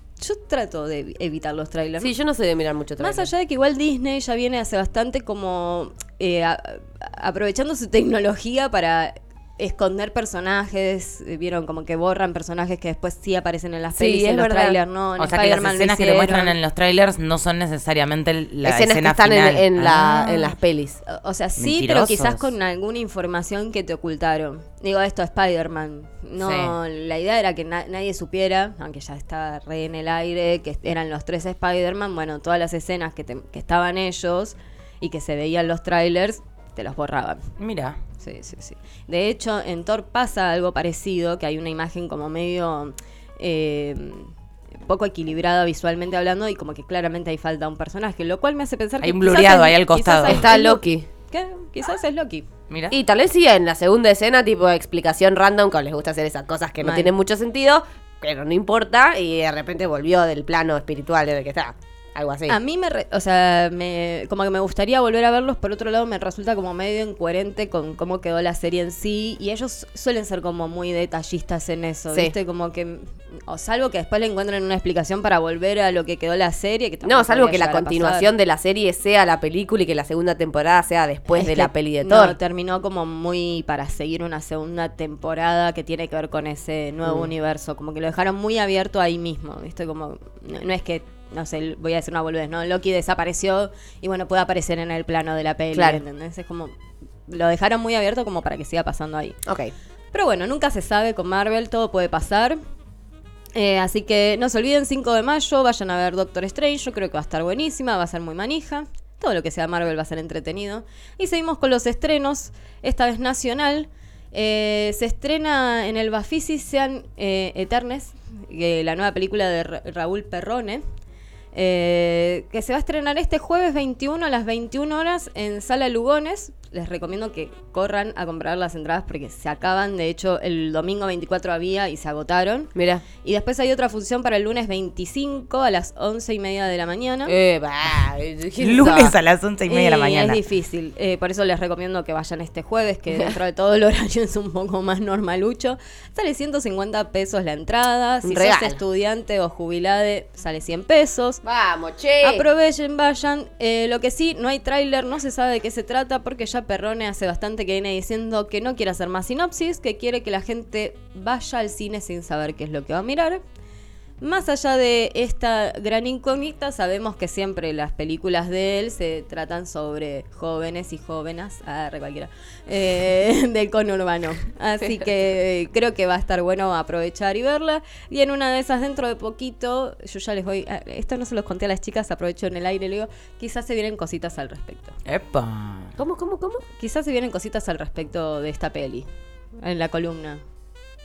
yo trato de evi- evitar los trailers. Sí, yo no soy de mirar mucho Más tráiler. allá de que igual Disney ya viene hace bastante como eh, a- a- aprovechando su tecnología para esconder personajes, Eh, vieron como que borran personajes que después sí aparecen en las Sí, pelis, es en los verdad. trailers, no, en o sea que las Spider-Man lo escenas que te muestran hicieron. en los trailers no son necesariamente la escenas que escena están en- final. en, la- Ah. en las pelis. O sea, sí, pero Mentirosos. quizás con alguna información que te ocultaron. Digo, esto Spider-Man. No, la idea era que na- nadie supiera, aunque ya estaba re en el aire, que est- eran los tres Spider-Man. Bueno, todas las escenas que, te- que estaban ellos y que se veían los trailers, te los borraban. Mira. Sí, sí, sí. De hecho, en Thor pasa algo parecido, que hay una imagen como medio... eh, poco equilibrada visualmente hablando y como que claramente ahí falta un personaje, lo cual me hace pensar Hay que un quizás blureado es- ahí al quizás costado. hay- Está es Loki. Loki. ¿Qué? Quizás es Loki. Mira. Y tal vez sí, en la segunda escena, tipo explicación random, que les gusta hacer esas cosas que no Mal. tienen mucho sentido, pero no importa, y de repente volvió del plano espiritual en el que está. Algo así. A mí me, re- o sea, me- como que me gustaría volver a verlos, por otro lado me resulta como medio incoherente con cómo quedó la serie en sí y ellos suelen ser como muy detallistas en eso, Sí. ¿viste? Como que o salvo que después le encuentren una explicación para volver a lo que quedó la serie, que no, tampoco salvo podría que la llegar a continuación de la serie sea la película y que la segunda temporada sea después Es de que la peli de no, Thor. terminó como muy para seguir una segunda temporada que tiene que ver con ese nuevo Mm. universo. Como que lo dejaron muy abierto ahí mismo, ¿viste? Como, no, no es que, no sé, voy a decir una boludez, ¿no? Loki desapareció y bueno, puede aparecer en el plano de la peli, Claro. ¿entendés? Es como, lo dejaron muy abierto como para que siga pasando ahí. Ok. Pero bueno, nunca se sabe con Marvel, todo puede pasar. Eh, así que no se olviden, 5 de mayo, vayan a ver Doctor Strange, yo creo que va a estar buenísima, va a ser muy manija. Todo lo que sea Marvel va a ser entretenido. Y seguimos con los estrenos, esta vez nacional. Eh, se estrena en el Bafisi Sean eh, Eternes, que la nueva película de Ra- Raúl Perrone, eh, que se va a estrenar este jueves 21 a las 21 horas en Sala Lugones. Les recomiendo que corran a comprar las entradas porque se acaban. De hecho, el domingo 24 había y se agotaron. Mira. Y después hay otra función para el lunes 25 a las 11 y media de la mañana. Eh, bah, Lunes a las once y media de la Y mañana. Es difícil, eh, por eso les recomiendo que vayan este jueves, que dentro de todo el horario es un poco más normalucho. Sale 150 pesos la entrada, si Un regalo. sos estudiante o jubilade sale 100 pesos. Vamos, che. Aprovechen, vayan. Eh, lo que sí, no hay tráiler, no se sabe de qué se trata, porque ya Perrone hace bastante que viene diciendo que no quiere hacer más sinopsis, que quiere que la gente vaya al cine sin saber qué es lo que va a mirar. Más allá de esta gran incógnita, sabemos que siempre las películas de él se tratan sobre jóvenes y jóvenes, ah, re cualquiera, eh, del conurbano. Así que eh, creo que va a estar bueno aprovechar y verla. Y en una de esas, dentro de poquito, yo ya les voy. ah, Esto no se los conté a las chicas, aprovecho en el aire, le digo, quizás se vienen cositas al respecto. Epa. ¿Cómo, cómo, cómo? Quizás se vienen cositas al respecto de esta peli, en la columna.